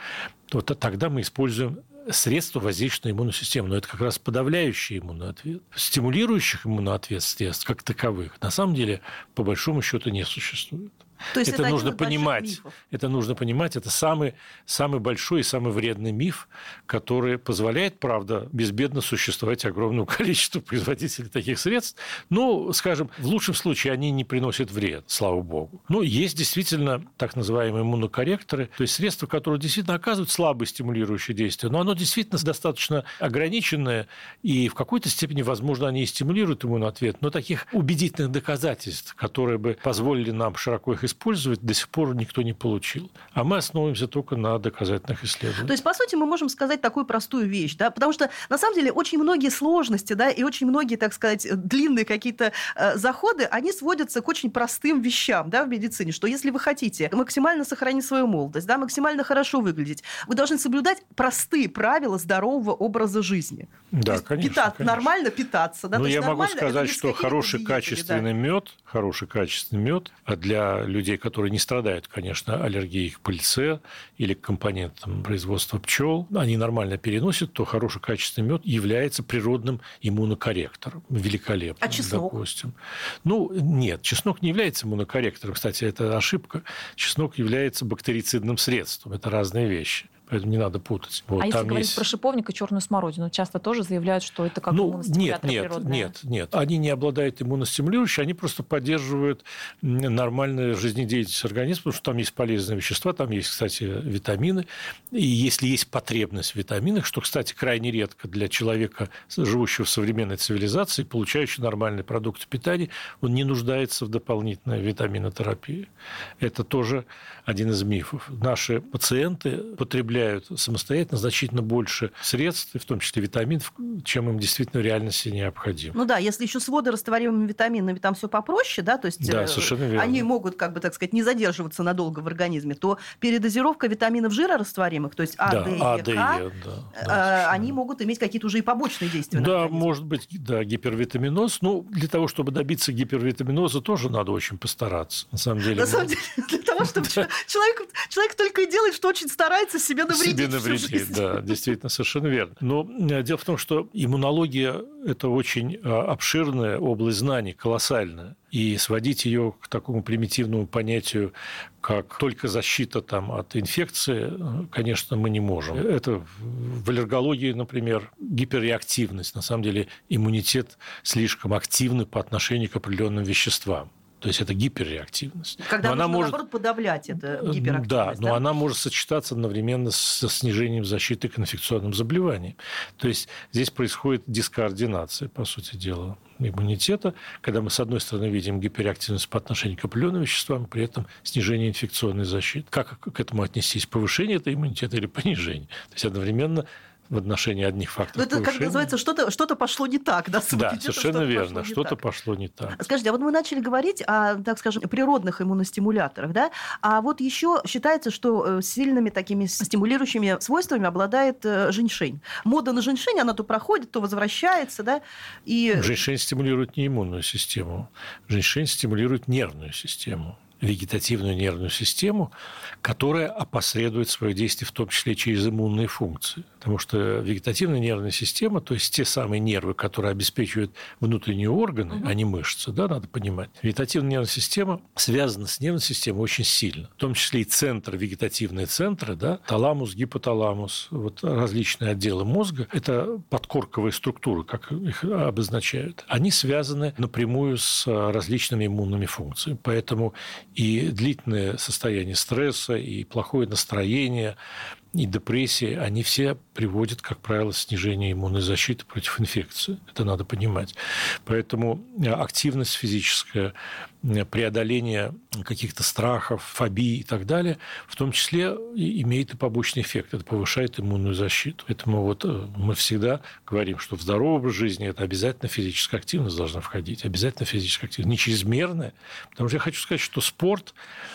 то тогда мы используем средства, воздействующие на иммунную систему. Но это как раз подавляющий иммунный ответ. Стимулирующих иммунный ответ средств, как таковых, на самом деле, по большому счету, не существует. То есть это, один нужно понимать. Это нужно понимать. Это самый, самый большой и самый вредный миф, который позволяет, правда, безбедно существовать огромному количеству производителей таких средств. Ну, скажем, в лучшем случае они не приносят вред, слава богу. Но есть действительно так называемые иммунокорректоры, то есть средства, которые действительно оказывают слабое стимулирующее действие, но оно действительно достаточно ограниченное, и в какой-то степени, возможно, они и стимулируют иммунный ответ, но таких убедительных доказательств, которые бы позволили нам широко их использовать, до сих пор никто не получил. А мы основываемся только на доказательных исследованиях. То есть, по сути, мы можем сказать такую простую вещь, да, потому что, на самом деле, очень многие сложности, да, и очень многие, так сказать, длинные какие-то э, заходы, они сводятся к очень простым вещам, да, в медицине, что если вы хотите максимально сохранить свою молодость, да, максимально хорошо выглядеть, вы должны соблюдать простые правила здорового образа жизни. Да, есть конечно, питаться- конечно. Нормально питаться, да, Ну, я могу сказать, что хороший диетами, да. качественный мед, хороший качественный мед, а для людей, которые не страдают, конечно, аллергией к пыльце или к компонентам производства пчел, они нормально переносят, то хороший качественный мед является природным иммунокорректором. Великолепно. А чеснок? Допустим. Ну, нет, чеснок не является иммунокорректором. Кстати, это ошибка. Чеснок является бактерицидным средством. Это разные вещи. Поэтому не надо путать. Вот, а если говорить есть- про шиповник и черную смородину, часто тоже заявляют, что это как ну, нет, нет, природные. нет, нет. Они не обладают иммуностимулирующими, они просто поддерживают нормальную жизнедеятельность организма, потому что там есть полезные вещества, там есть, кстати, витамины. И если есть потребность в витаминах, что, кстати, крайне редко для человека, живущего в современной цивилизации, получающего нормальные продукты питания, он не нуждается в дополнительной витаминотерапии. Это тоже один из мифов. Наши пациенты потребляют самостоятельно значительно больше средств, в том числе витаминов, чем им действительно в реальности необходимо. Ну да, если еще с водорастворимыми витаминами там все попроще, да, то есть Да, э, совершенно верно. они могут, как бы так сказать, не задерживаться надолго в организме, то передозировка витаминов жирорастворимых, то есть А, да, Д и А, К, Е, да, э, да, они могут иметь какие-то уже и побочные действия. Да, может быть, да, гипервитаминоз. Ну, для того, чтобы добиться гипервитаминоза, тоже надо очень постараться. На самом деле, На самом деле, для того, чтобы чел- человек, человек только и делает, что очень старается себе навредить. себе навредить, да, действительно, совершенно верно. Но э, дело в том, что иммунология – это очень э, обширная область знаний, колоссальная. И сводить ее к такому примитивному понятию, как только защита там, от инфекции, э, конечно, мы не можем. Это в аллергологии, например, гиперреактивность. На самом деле иммунитет слишком активный по отношению к определенным веществам. То есть это гиперреактивность. Когда Но нужно, она может наоборот, подавлять это гиперактивность. Да, но она может сочетаться одновременно со снижением защиты к инфекционным заболеваниям. То есть здесь происходит дискоординация, по сути дела, иммунитета, когда мы, с одной стороны, видим гиперактивность по отношению к определенным веществам, при этом снижение инфекционной защиты. Как к этому отнестись? Повышение этого иммунитета или понижение? То есть одновременно в отношении одних Ну, факторов это, как повышения. называется, что-то что пошло не так. Да, Да, совершенно что-то верно. Что-то пошло не так. Скажите, а вот мы начали говорить о, так скажем, природных иммуностимуляторах, да? А вот еще считается, что э, сильными такими стимулирующими свойствами обладает э, женьшень. Мода на женьшень, она то проходит, то возвращается, да? И Женьшень стимулирует не иммунную систему. Женьшень стимулирует нервную систему вегетативную нервную систему, которая опосредует свое действие в том числе через иммунные функции. Потому что вегетативная нервная система, то есть те самые нервы, которые обеспечивают внутренние органы, Мгм. а не мышцы, да, надо понимать. Вегетативная нервная система связана с нервной системой очень сильно. В том числе и центр, вегетативные центры, да, таламус, гипоталамус, вот различные отделы мозга, это подкорковые структуры, как их обозначают, они связаны напрямую с различными иммунными функциями. Поэтому и длительное состояние стресса, и плохое настроение, и депрессия, они все приводят, как правило, к снижению иммунной защиты против инфекции. Это надо понимать. Поэтому активность физическая, преодоления каких-то страхов, фобий и так далее, в том числе имеет и побочный эффект. Это повышает иммунную защиту. Поэтому вот э, мы всегда говорим, что в здоровый образ жизни это обязательно физическая активность должна входить. Обязательно физическая активность. Не чрезмерная. Потому что я хочу сказать, что спорт